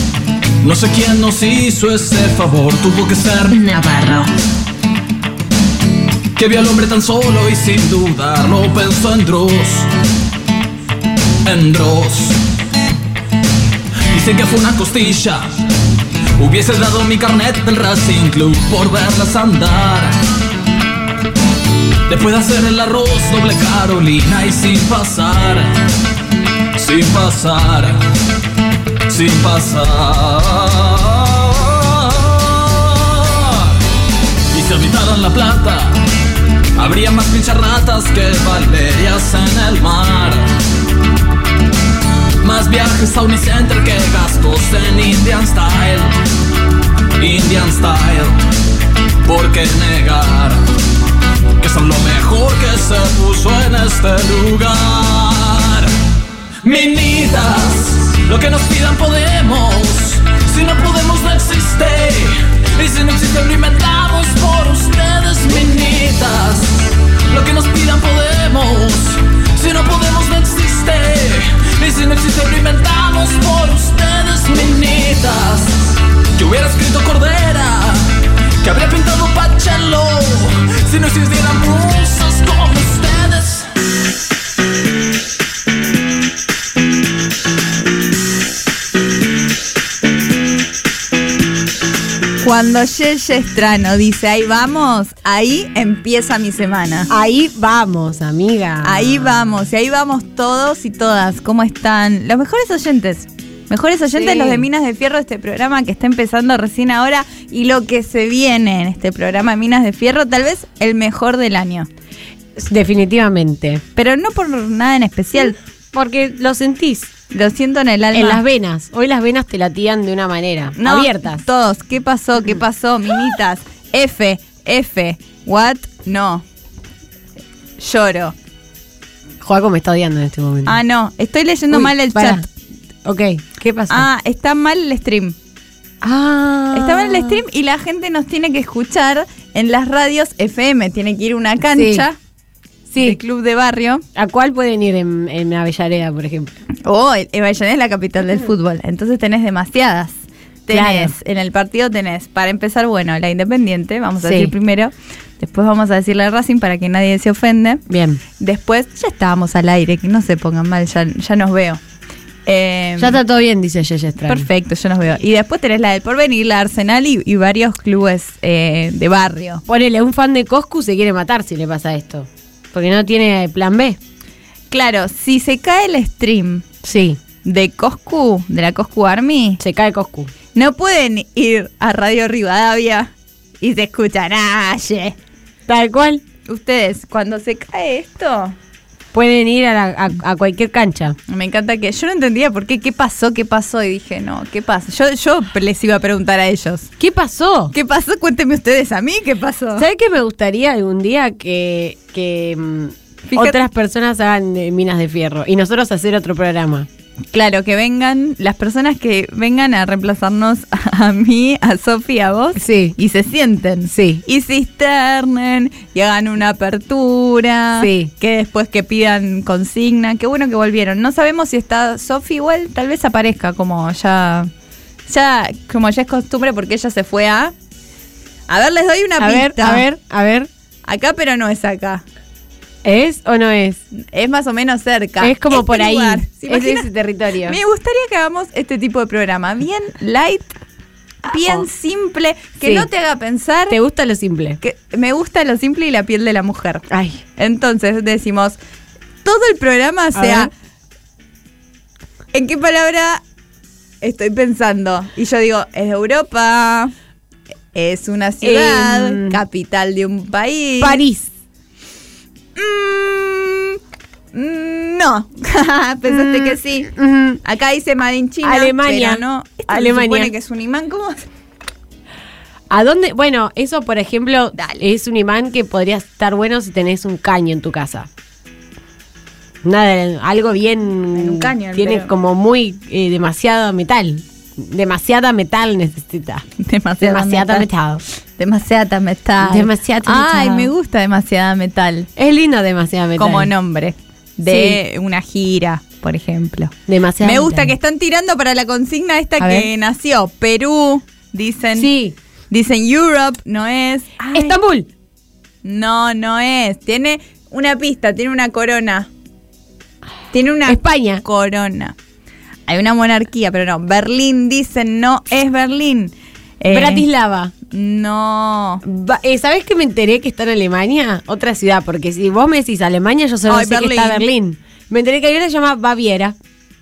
No sé quién nos hizo ese favor, tuvo que ser Navarro, que vio al hombre tan solo y sin dudarlo pensó en Dross. En Dross. Dicen que fue una costilla. Hubiese dado mi carnet del Racing Club por verlas andar. Después de hacer el arroz, doble Carolina y sin pasar. Sin pasar. Sin pasar. Y si habitaran la plata, habría más pincharratas que valerias en el mar. Más viajes a Unicenter que gastos en Indian Style. Indian Style, ¿por qué negar? Que son lo mejor que se puso en este lugar. Minitas, lo que nos pidan podemos. Si no podemos, no existe. Y si no existe, lo inventamos por ustedes, minitas. Lo que nos pidan podemos. Si no podemos, no existe. Y si no existe, lo inventamos por ustedes, minitas. Que hubiera escrito Cordera, que habría pintado Pachelo. Si no existieran musas como ustedes. Cuando Yeye Estrano dice ahí vamos, ahí empieza mi semana. Ahí vamos, amiga. Ahí vamos, y ahí vamos todos y todas. ¿Cómo están? Los mejores oyentes. Mejores oyentes, Sí. los de Minas de Fierro, este programa que está empezando recién ahora y lo que se viene en este programa Minas de Fierro, tal vez el mejor del año. Definitivamente. Pero no por nada en especial, Porque lo sentís lo siento en el alma. en las venas. Hoy las venas te latían de una manera. No, abiertas. Todos, ¿qué pasó? ¿Qué pasó? Minitas, F, F, what? No. Lloro. Joaco me está odiando en este momento. Ah, no, estoy leyendo Uy, mal el pará. chat. Ok, ¿qué pasó? Ah, está mal el stream. Ah. Está mal el stream y la gente nos tiene que escuchar en las radios FM. Tiene que ir a una cancha de Sí. club de barrio. ¿A cuál pueden ir en, en Avellaneda, por ejemplo? Oh, el- el Avellaneda es la capital del fútbol. Entonces tenés demasiadas. Tenés, Mm. Claro. en el partido tenés, para empezar, bueno, la Independiente, vamos a Sí. decir primero. Después vamos a decir la Racing para que nadie se ofende. Bien. Em. Después, ya estábamos al aire, que no se pongan mal, ya, ya nos veo. Eh, Ya está todo bien, dice Yeye Estrada. Perfecto, yo nos veo. Y después tenés la del porvenir, la Arsenal y, y varios clubes eh, de barrio. Ponele, un fan de Coscu se quiere matar si le pasa esto. Porque no tiene plan B. Claro, si se cae el stream Sí, de Coscu, de la Coscu Army, se cae Coscu. no pueden ir a Radio Rivadavia y se escuchan aye. Tal cual. Ustedes, cuando se cae esto, Pueden ir a, la- a- a cualquier cancha. me encanta que yo no entendía por qué, qué pasó, qué pasó, y dije, no, qué pasa. Yo, yo les iba a preguntar a ellos. ¿Qué pasó? ¿Qué pasó? Cuéntenme ustedes a mí, ¿qué pasó? ¿Sabes qué me gustaría algún día que, que, mm, Fíjate- otras personas hagan eh, minas de fierro y nosotros hacer otro programa? Claro, que vengan las personas que vengan a reemplazarnos a, a mí, a Sofía, a vos. Sí. Y se sienten. Sí. Y cisternen, y hagan una apertura. Sí. Que después que pidan consigna. Qué bueno que volvieron. No sabemos si está Sofi igual, tal vez aparezca como ya. Ya, como ya es costumbre porque ella se fue a. A ver, les doy una A ver, pista. a ver, a ver. Acá, pero no es acá. ¿Es o no es? Es más o menos cerca. Es como Este por ahí. lugar. Es ¿Se imaginan? ese territorio. Me gustaría que hagamos este tipo de programa. Bien light, bien simple, que Sí. no te haga pensar. ¿Te gusta lo simple? que me gusta lo simple y la piel de la mujer. Ay. Entonces decimos, todo el programa sea. ver. ¿En qué palabra estoy pensando? Y yo digo, es de Europa, es una ciudad, Em, capital de un país. París. Mm, mm, no. Pensaste Mm. que sí. Acá dice Made in China. Alemania. pero no. Esto se Alemania. supone que es un imán. ¿Cómo? ¿A dónde? Bueno, eso por ejemplo Dale. es un imán que podría estar bueno si tenés un caño en tu casa. Nada, algo bien. En un caño, Tiene pero- como muy eh, demasiado metal. Demasiada metal necesita. Demasiado, Demasiado metal. Demasiada metal. Demasiada Ay, metal. me gusta demasiada metal. Es lindo demasiado metal. Como nombre de una gira. por ejemplo. Demasiado. Me gusta que vital. están tirando para la consigna esta A que ver. nació. Perú, dicen. Sí. Dicen Europe, no es. Ay, Estambul. No, no es. Tiene una pista, tiene una corona. Tiene una España. corona. Hay una monarquía, pero no. Berlín, dicen, no es Berlín. Eh, Bratislava. No. Ba- eh, ¿Sabés que me enteré que está en Alemania? Otra ciudad, porque si vos me decís Alemania, yo solo Ay, sé que está Berlín. Me enteré que hay una que se llama Baviera.